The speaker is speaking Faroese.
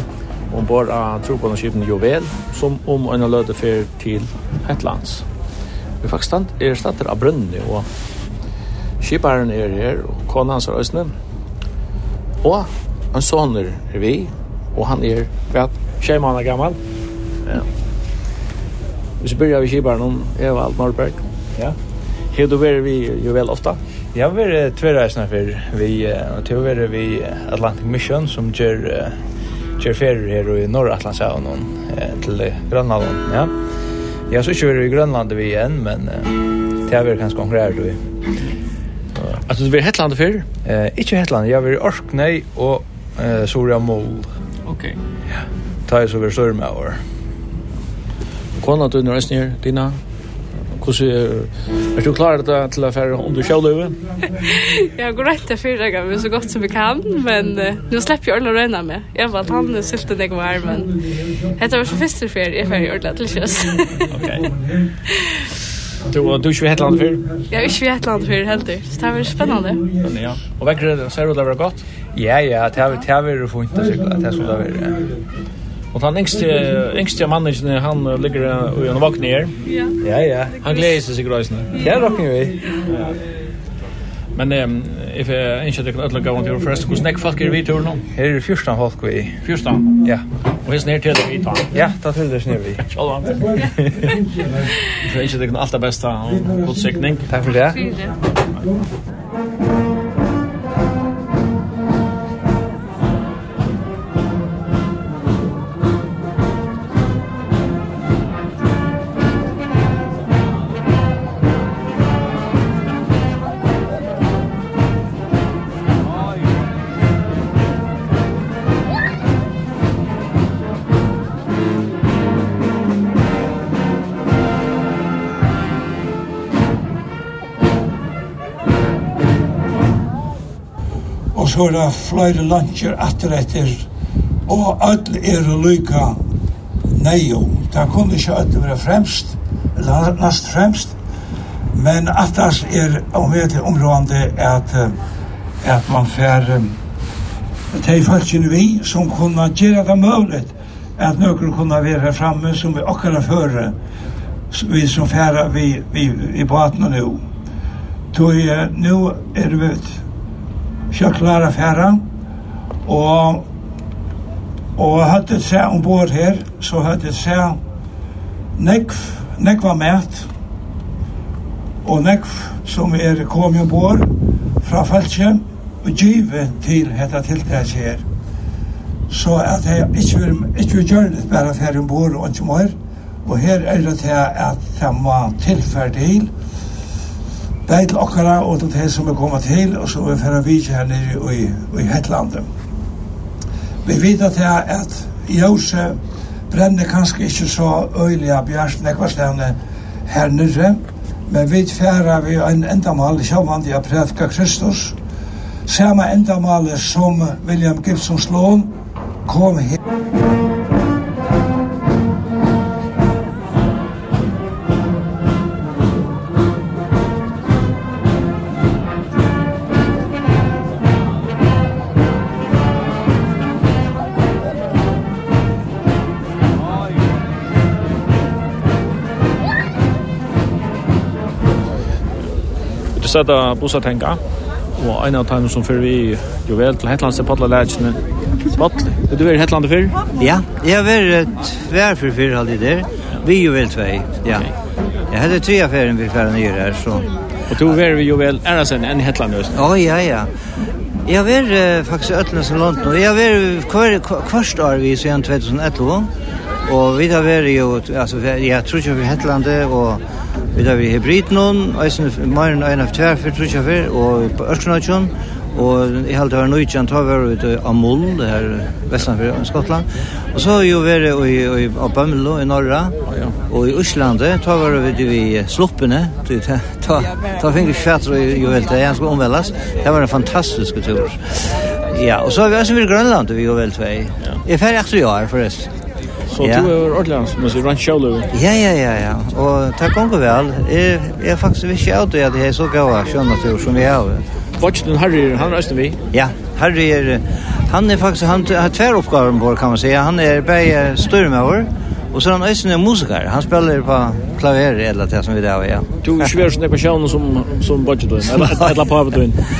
ombord av Trobåndeskipen Jovel, som om en løte fer til Hetlands. Vi faktisk stand, er stedet av Brunnet, og skiparen er her, og kona hans er Øsne. Og en soner er vi, og han er, vet, tjej måneder gammal. Ja. Vi så börjar vi skiparen om Evald Norberg. Ja. Hur då är vi ju väl ofta. Jag var två resor för vi och två var vi Atlantic Mission som gör gör ferier här i norra Atlanten och till Grönland. Ja. Jag så kör i Grönland vi igen men det är väl kanske konkurrens då. Alltså vi är Hetland för? Eh, inte Hetland. Jag vill i Orkney och eh Soria Mol. Okej. Ja. Tar så vi större med år. Konan du när är snär dina? Hvordan er, er du klar til til å fære under kjøløyve? Jeg går rett til fyra ganger så godt som vi kan, men uh, nå slipper jeg ordentlig å røyne med. Jeg var at han sylte deg var, men dette var så første fyr, jeg fære ordentlig til kjøs. ok. Du du ikke vet land før? Jeg er ikke vet land før heller. Så det var spennende. Men ja. Og vekker det, ser du det var godt? Ja, ja, det har vært fint å sykle. Det skulle det være, ja. Og han yngste, yngste mannen, han ligger i en vakne her. Ja. Ja, ja. Han gleder seg sikkert også. Ja, rocken vi. Men um, if jeg ikke hadde kunnet gå til først, hvordan er folk er vi i tur nå? Her er det 14 folk vi. 14? Ja. Og hvis nere til det vi tar? Ja, da til det snir vi. Kjallvand. If jeg ikke hadde kunnet alt det beste, og god sikning. Takk for det. så er det flere luncher etter etter, og alle er lykka neio. Det kunne ikke alle være fremst, eller nest fremst, men aftast er omvedelig områdende at, at man fer de folkene vi som kunne gjøre det mulig at noen kunne være framme som vi akkurat fører vi som færa vi, vi, i baten nå. Tog, nu er det kjøklar av færa, og, og hadde seg ombord her, så hadde seg nekv, nekva mæt, og nekv som er kom ombord fra feltje, og gyve til dette tiltaket her. Så at jeg ikke vil, ikke vil gjøre det bare for ombord og ikke mer, og her er det til at jeg må tilfære til, Dei til okkara og til det som er koma til, og så er fyrir vidje her nere i, i Hetlandet. Vi vet at det er at Jose brenner kanskje ikke så øylig av bjørst Ekvarstene her nere, men vi færa vi en endamal sjåvandi av prædka Kristus, samme endamal som William Gibson Sloan kom her sätta bussa tänka. og en av dem som för vi jo vel til Hetlandse padlelægene. Padle, er du vært i Hetlandet før? Ja, jeg har vært tvær for før halvdig der. Vi jo vel tvei, ja. Jeg hadde tre affæren vi færre nye her, så... Og du var jo vel ærasen enn i Hetlandet just? Å, ja, ja. Jeg har vært uh, faktisk i Øtlands og London, og jeg har vært hver, hvert år vi siden 2011, og vi har vært jo, altså, jeg tror ikke vi i Hetlandet, og Vi har vi hybrid noen, eisen mer enn en av tjær for trusja for, og på Ørkenatjon, og i halte var nøytjan ta var ute av Mull, det her vestanfor Skottland, og så har vi jo vært i i, i Bømlo i Norra, og i Øslandet, ta var vi i Sluppene, ta ta, ta finner fjatter og jo vel til, jeg skal omveldes, det var en fantastisk tur. Ja, og så har vi også vært i Grønland, vi jo vel tvei. Jeg fer etter i år, forresten. Så ja. du er ordentlig, som man sier, rent kjøler. Ja, ja, ja, ja. Og takk om vel. Jeg, jeg er faktisk ikke av det at jeg er så gav av kjønnatur som vi har. Vatsen Harry, han er vi? Ja, Harry er, han er faktisk, han har tver oppgaver på, kan man si. Han er bare styrmøver, og så er han Øystein musiker. Han spiller på klaver, eller det som vi har, ja. Du er ikke sånn på kjønnen som, som vatsen, eller, eller på havet du inn?